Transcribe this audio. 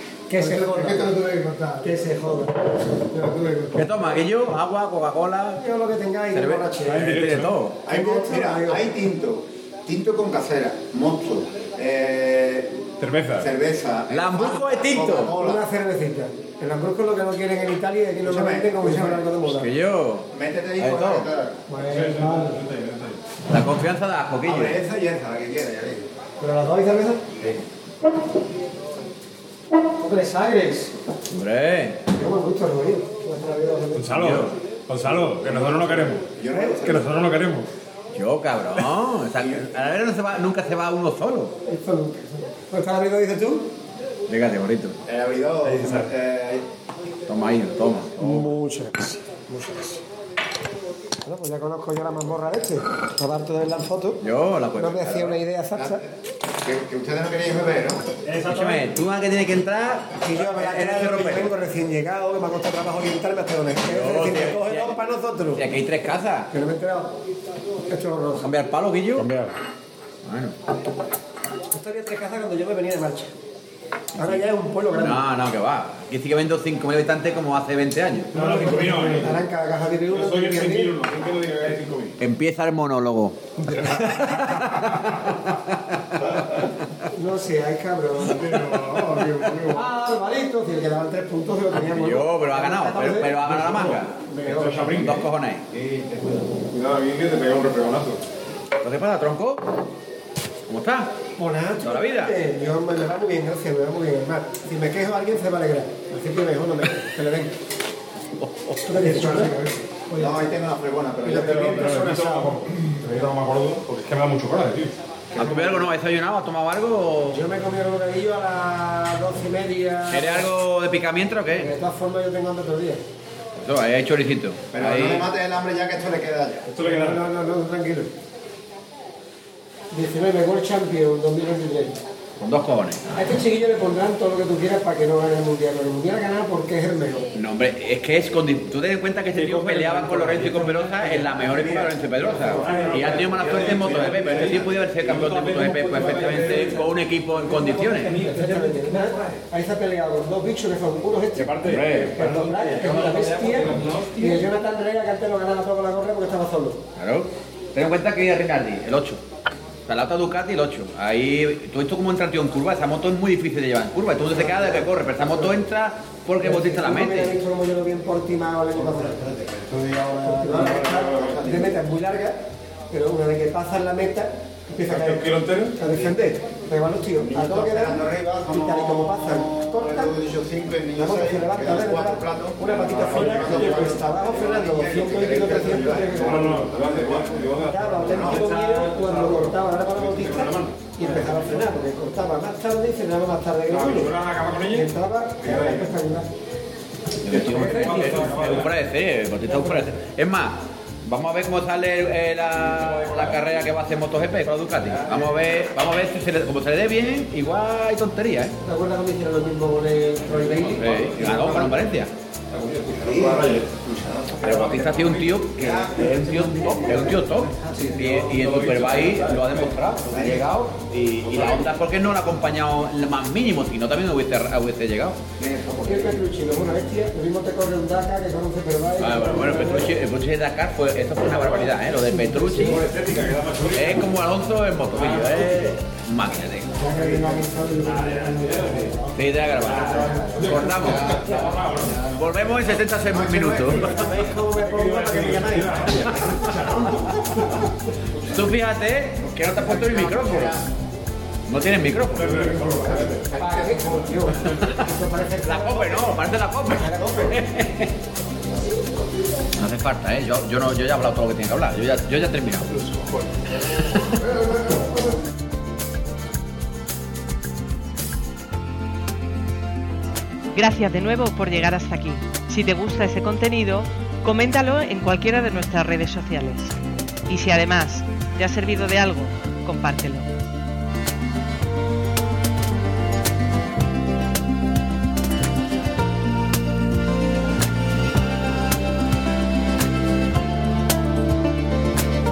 Que se ¿Por qué te lo joda. tuve que contar? Que se joda. Te lo tuve que contar. ¿Qué toma? Que yo, agua, Coca-Cola, Yo lo que tengáis, de cerveza. borrachera. Tiene todo. Hay, mo- mira, hay tinto, tinto con casera, mosto, eh, Cerveza. cerveza. Lambuco eh, de tinto. Coca-Cola. Una cervecita. El lambrusco es lo que no quieren en Italia y aquí no lo Escúchame, venden como si fuera algo de moda. Que yo. Métete Ahí ahí con todo. la cara. Bueno, vale. La confianza da Joquillo. Abre esa y esa, la que quiera, ya digo. ¿Pero las dos hay cerveza? Hombre, Sagres. Hombre. Yo me gusta el ruido. Nuestra vida es un- Gonzalo, Gonzalo, que nosotros no queremos. Yo no Que nosotros no queremos. Yo, cabrón. O sea, a la vera no se va, nunca se va uno solo. Esto nunca. Pues para mí lo dices tú. Fíjate, bonito. El abridor. eh, Toma ahí, toma. Muchas gracias. Muchas gracias. Bueno, pues ya conozco yo la mazmorra este. Aparte de ver las fotos, Yo la puedo. no me hacía una idea exacta. que, que ustedes no querían beber, ¿no? Escúchame, tú a que tienes que entrar. Y ¿eh? yo me la Eres cara de que europeo. vengo recién llegado, que me ha costado trabajo orientarme hasta donde estoy. Es tío, decir, que coge ya- dos para nosotros. Y aquí hay tres casas. Que no me he enterado. Esto es horroroso. Cambiar palo, Guillo. Cambiar. Bueno. Esto había tres casas cuando yo me venía de marcha. Ahora ya es un pueblo grande. No, no, que va. Aquí sí que vendo 5.000 habitantes como hace 20 años. No, no, 5.000 no. eh. Ahora en cada caja vive uno. Yo soy el vive diez. 5.001, ¿quién que no diga que hay 5.000? Empieza el monólogo. No seáis cabrón. Ah, Alvarito, si le quedaban tres puntos, se lo teníamos. Yo, pero ha ganado. Pero, pero ha ganado la manga. Esto es Sabrín. Dos cojones. Cuidado, aquí que te pega un repegonazo. Entonces, para tronco? ¿Cómo estás? Ponato. Toda la vida. Eh, Yo me, me va muy bien, gracias, me va muy bien. Es más, si me quejo a alguien se va a alegrar. Así que mejor no me que le den. Tú le dices, "Hola". Oye, No, ahí tengo una fregona, pero Y yo la te lo- pimienta te lo- suena asado. Yo no me acuerdo porque es que me da mucho coraje, tío. ¿Has comido algo? ¿No? ¿Has desayunado? ¿Has tomado algo? Yo me comí el bocadillo a las doce y media. ¿Quieres algo de picamiento o Que qué? De todas formas, yo tengo hambre todo el día. Eso, ahí hay choricito. Pero no le Ahí. mates el hambre ya que esto le queda ya. Esto le No, queda. no, no, no, tranquilo. 19 World Champion 2023. Con dos cojones. A este chiquillo le pondrán todo lo que tú quieras para que no gane el mundial. Pero el mundial ganará porque es el mejor. No, hombre, es que es con... Tú te das cuenta que este tío peleaba con Lorenzo y con Pedrosa en la mejor época de Lorenzo y Pedrosa. Y ha tenido mala suerte en MotoGP, pero este tío podía haber sido campeón de MotoGP perfectamente con un equipo en condiciones. Exactamente. Ahí se ha peleado con dos bichos que son unos Y este. aparte, El Don Black, que es una bestia, y el Jonathan Herrera, que antes lo ganaba todo con la gorra porque estaba solo. Claro. Ten en cuenta que es Ricardi, el 8. O sea, la otra Ducati, el 8. Ahí, tú esto como entra el tío en curva, esa moto es muy difícil de llevar en curva. Todo el mundo se queda de que corre, pero esa moto entra porque el Tú botista la no me has mete. visto como yo lo vi en Portimao el año pasado. Portimao, la meta es muy larga, pero una vez que pasas la meta, empieza a ¿Hace un caer. kilo entero? A defender. Pero van los tíos, a todo que dan, Fernando Rivas, y tal y como pasan, cortan. el dicho 5, el niño La moto 6, se levanta, quedan dale, 4 dale, platos. una patita fuera, y cuesta abajo, Fernando, 200 y pico, 300, no, no, no, te vas de cuatro, te vas de Claro, auténtico miedo cuando cortaba la para Bautista y empezaba a frenar, porque cortaba más tarde y frenaba más tarde que el cuatro. uno. ¿Vas a acabar con Y ella? entraba, era espectacular. Es un fuera de serie, el Bautista es un fuera de serie. Es más, vamos a ver cómo sale eh, la, la carrera que va a hacer MotoGP con la Ducati. Vamos a ver, vamos a ver si se le, como se le dé bien, igual hay tonterías, ¿eh? ¿Te acuerdas cuando hicieron lo mismo con el Troy Bailey? Ah, Eh, ganó con Valencia. Pero Bautista ha sido un tío que es un tío top, es un tío top. Y, y en Superbike lo ha demostrado, ha llegado. Y, y la onda porque no lo ha acompañado en lo más mínimo, si no también hubiese, hubiese llegado. Porque el Petrucci no es una bestia, lo mismo te corre un Dakar que corre un Superbike. Ah, bueno, bueno, Petrucci, el Petrucci de Dakar fue, esto fue una barbaridad, ¿eh? Lo de Petrucci es como Alonso en Motovillo, ¿eh? Máquina, tío. Ya que viene a Gonzalo, yo creo que no hay nada. Sí, te ha grabado. Cortamos. Volvemos en 70 minutos. ¿Veis cómo me pongo para que me llamáis? Tú fíjate que no te has puesto el micrófono. No tienes micrófono. ¿Para qué? Como tío, esto parece La cope, no, parece la cope. No hace falta, ¿eh? Yo, yo, no, yo ya he hablado todo lo que tenía que hablar. Yo ya, yo ya he terminado. Gracias de nuevo por llegar hasta aquí. Si te gusta ese contenido, coméntalo en cualquiera de nuestras redes sociales. Y si además te ha servido de algo, compártelo.